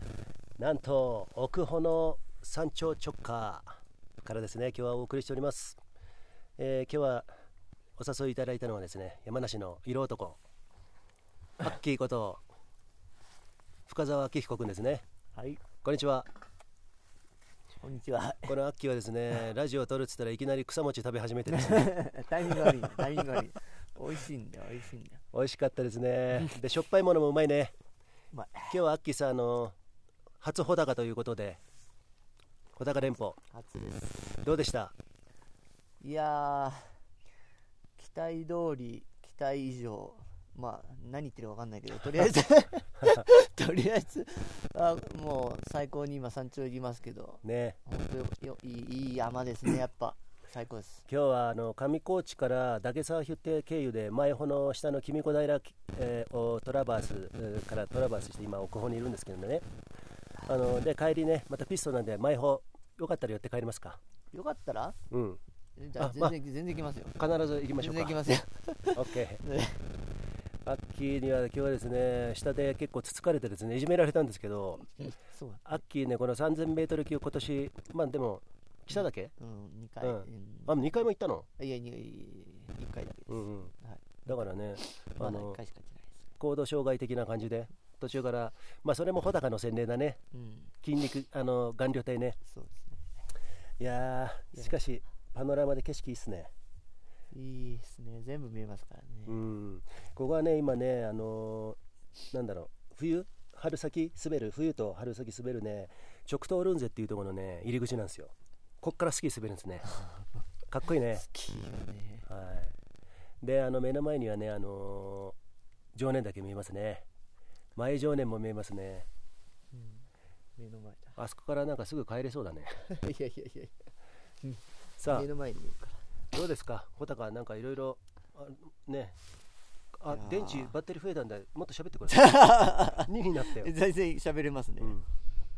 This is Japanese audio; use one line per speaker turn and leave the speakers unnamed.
なんと奥穂の山頂直下からですね今日はお送りしております、えー今日はお誘いいただいたのはですね山梨の色男アッキーこと深澤明彦くんですね
はい、
こんにちは
こんにちは。
このアッキーはですねラジオを撮るっつったらいきなり草餅食べ始めてですね
タイミング悪いね、タイミング悪いね。美味しいんだよ、美味しいんだよ。
美味しかったですねでしょっぱいものもうまいね
うまい。
今日はアッキーさんあの初穂高ということで穂高連峰
初です。
どうでした
いやー、期待通り、期待以上。まあ、何言ってるか分かんないけど、とりあえ ず、とりあえず、あもう最高に今、山頂行きますけど、
ね
本当よよいいいい山ですね、やっぱ。最高です。
今日はあの上高地から岳沢ヒュッテ経由で前穂の下の君子平、えーをトラバースえーからトラバースして今奥穂にいるんですけどねあので帰りねまたピストなんで前穂よかったら寄って帰りますか
よかったら
うん
えじゃあ、
あ
全
まあ
然、全然行きますよ。
必ず行きましょ
全
う
然行き
か
ます よ。
オッケー
ね
アッキーには今日はですね下で結構つつかれてですねいじめられたんですけど
そう。
アッキーねこの 3000m 級今年まあでも来ただけ
うん、二回。
う
うんん
あ、2回も行ったの
いやいやいやいや一回だけです、
うんうん
はい、
だからねあ
まだ一
の
回しかやってないです
行動障害的な感じで途中からまあそれも穂高の洗礼だね
うん
筋肉あの顔料体ね
そうですね
いや
い
ー
や
しかしパノラマで景色いいっすね
いいですね全部見えますからね、
うんここはね今ねあのーなんだろう冬春先滑る冬と春先滑るね直東ルンゼっていうところのね入り口なんですよこっからスキー滑るんです ねかっこいいね
スキーがね
はい、であの目の前にはね、あのー常念だけ見えますね前常念も見えますね
うん目の前
あそこからなんかすぐ帰れそうだね
だ いやいやいやいや
さ
目の前にいるから
あどうですか穂高なんかいろいろあねあ
いやー
電池バッテリー増えたんでもっと喋ってくだ さい2になったよ、
え 全然喋れますね、
うん、